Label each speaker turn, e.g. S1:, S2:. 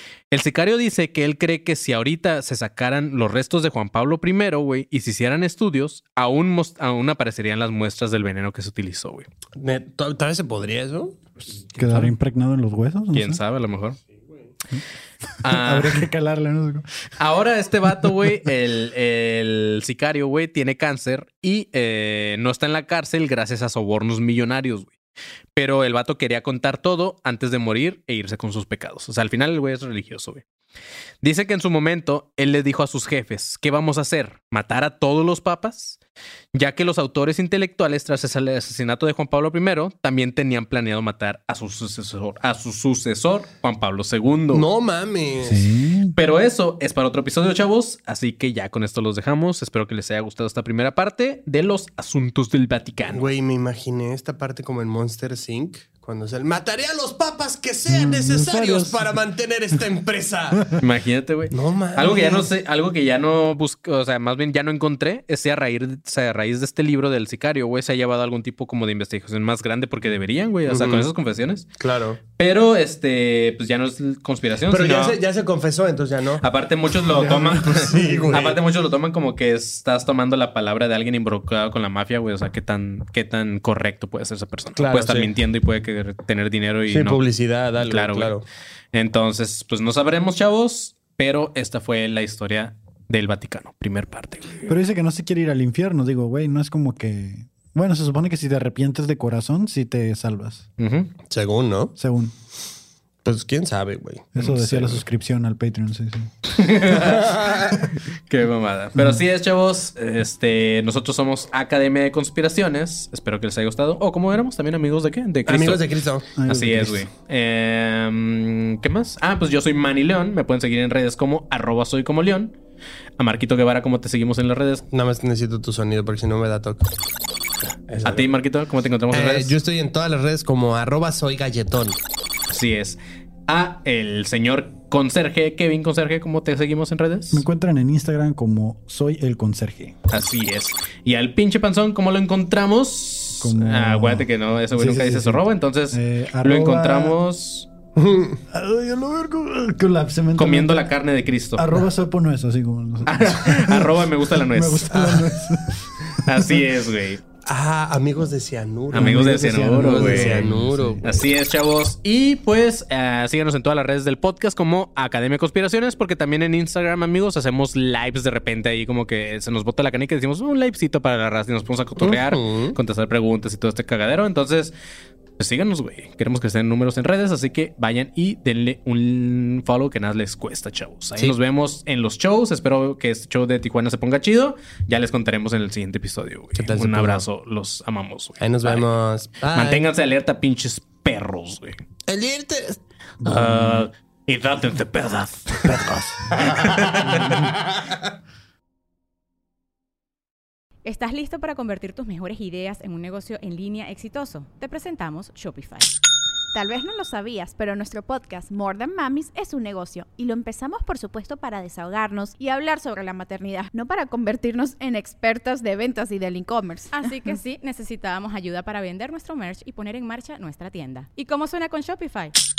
S1: El sicario dice que él cree que si ahorita se sacaran los restos de Juan Pablo I, güey, y se hicieran estudios, aún, mos- aún aparecerían las muestras del veneno que se utilizó, güey.
S2: Ne- ¿Tal tal vez se podría eso?
S3: ¿Quedará impregnado en los huesos? No
S1: ¿Quién
S3: sé.
S1: sabe? A lo mejor. Ah,
S3: Habría que calarle, ¿no?
S1: ahora este vato, güey, el, el sicario, güey, tiene cáncer y eh, no está en la cárcel gracias a sobornos millonarios, güey. Pero el vato quería contar todo antes de morir e irse con sus pecados. O sea, al final el güey es religioso, güey. Dice que en su momento él les dijo a sus jefes, ¿qué vamos a hacer? ¿Matar a todos los papas? Ya que los autores intelectuales tras el asesinato de Juan Pablo I también tenían planeado matar a su sucesor, a su sucesor Juan Pablo II.
S2: No mames.
S3: Sí.
S1: Pero eso es para otro episodio, chavos. Así que ya con esto los dejamos. Espero que les haya gustado esta primera parte de los asuntos del Vaticano.
S2: Güey, me imaginé esta parte como en Monster Inc. Cuando se mataré a los papas que sean
S3: Mm,
S2: necesarios
S3: necesarios.
S2: para mantener esta empresa.
S1: Imagínate, güey.
S2: No mames.
S1: Algo que ya no sé, algo que ya no busco, o sea, más bien ya no encontré, es si a raíz, si a raíz de este libro del sicario, güey, se ha llevado algún tipo como de investigación más grande porque deberían, güey, o sea,
S2: Ujú.
S1: con esas confesiones.
S2: Claro.
S1: Pero, este, pues ya no es conspiración.
S2: Pero ya,
S1: sino-
S2: se, ya se confesó, entonces ya no.
S1: Aparte muchos lo toman,
S2: sí, güey.
S1: aparte muchos lo toman como que estás tomando la palabra de alguien involucrado con la mafia, güey, o sea, qué tan qué tan correcto puede ser esa persona.
S2: Claro,
S1: puede estar
S2: sí.
S1: mintiendo y puede querer tener dinero y
S2: Sí,
S1: no.
S2: publicidad, algo. Claro,
S1: Claro, güey.
S2: claro.
S1: Entonces, pues no sabremos, chavos, pero esta fue la historia del Vaticano, primer parte. güey.
S3: Pero dice que no se quiere ir al infierno. Digo, güey, no es como que. Bueno, se supone que si te arrepientes de corazón, sí te salvas.
S1: Ujú.
S2: Según, ¿no?
S3: Según.
S2: Pues quién sabe, güey.
S3: Eso
S1: Mm,
S2: No
S3: decía
S2: sé,
S3: la
S2: güey.
S3: suscripción al Patreon, sí, sí.
S1: Qué mamada. Pero sí es, chavos, este, nosotros somos Academia de Conspiraciones. Espero que les haya gustado. O como éramos también amigos de qué? De Cristo.
S2: Amigos de Cristo.
S3: Ay,
S1: Así es, güey. Em, ¿Qué más? Ah, pues yo soy Manny León. Me pueden seguir en redes como arroba soy como León. A Marquito Guevara, ¿cómo te seguimos en las redes?
S2: Nada más necesito tu sonido porque si no me da toque.
S1: A ti, Marquito, ¿cómo te encontramos en
S2: Eh,
S1: redes?
S2: yo estoy en todas las redes como arroba soy galletón.
S1: Así es. A el señor conserje, Kevin Conserje, ¿cómo te seguimos en redes?
S3: Me encuentran en Instagram como soy el conserje.
S1: Así es. Y al pinche panzón, ¿cómo lo encontramos?
S3: Como-
S1: Ah, acuérdate que no, ese güey
S3: Sí,
S1: nunca
S3: sí,
S1: dice
S3: sí,
S1: su
S3: sí.
S1: roba, entonces
S3: Eh,
S1: lo
S3: arroba-
S1: encontramos
S3: Ay, a lo vergo. Colapse mentalmente.
S1: comiendo Ah, la carne de Cristo.
S3: Arroba sopo no es así como.
S1: arroba me gusta la nuez.
S3: Me gusta la nuez.
S1: Así es, güey.
S2: Ah, amigos de Cianuro.
S1: Amigos de
S3: Amigos de
S1: Cianuro,
S3: Cianuro,
S2: Amigos de
S1: güey.
S2: Cianuro. güey.
S1: Así es, chavos. Y pues eh, síganos en todas las redes del podcast como Academia de Conspiraciones, porque también en Instagram, amigos, hacemos lives de repente ahí como que se nos bota la canica y decimos un livecito para la raza y nos ponemos a cotorrear,
S2: Ujú.
S1: contestar preguntas y todo este cagadero. Entonces, pues síganos, güey. Queremos que estén números en redes, así que vayan y denle un follow que nada les cuesta, chavos. Ahí
S2: Sí.
S1: nos vemos en los shows. Espero que este show de Tijuana se ponga chido. Ya les contaremos en el siguiente episodio, güey.
S2: ¿Qué tal se
S1: Un
S2: puso?
S1: abrazo, los amamos, güey.
S2: Ahí nos
S1: Bye.
S2: vemos. Bye.
S1: Manténganse alerta, pinches perros, güey.
S2: El irte-
S1: Ah, y dátense pedas.
S4: ¿Estás listo para convertir tus mejores ideas en un negocio en línea exitoso? Te presentamos Shopify.
S5: Tal vez no lo sabías, pero nuestro podcast More Than Mamis es un negocio y lo empezamos por supuesto para desahogarnos y hablar sobre la maternidad, no para convertirnos en expertas de ventas y del e-commerce.
S4: Así que sí, necesitábamos ayuda para vender nuestro merch y poner en marcha nuestra tienda. ¿Y cómo suena con Shopify?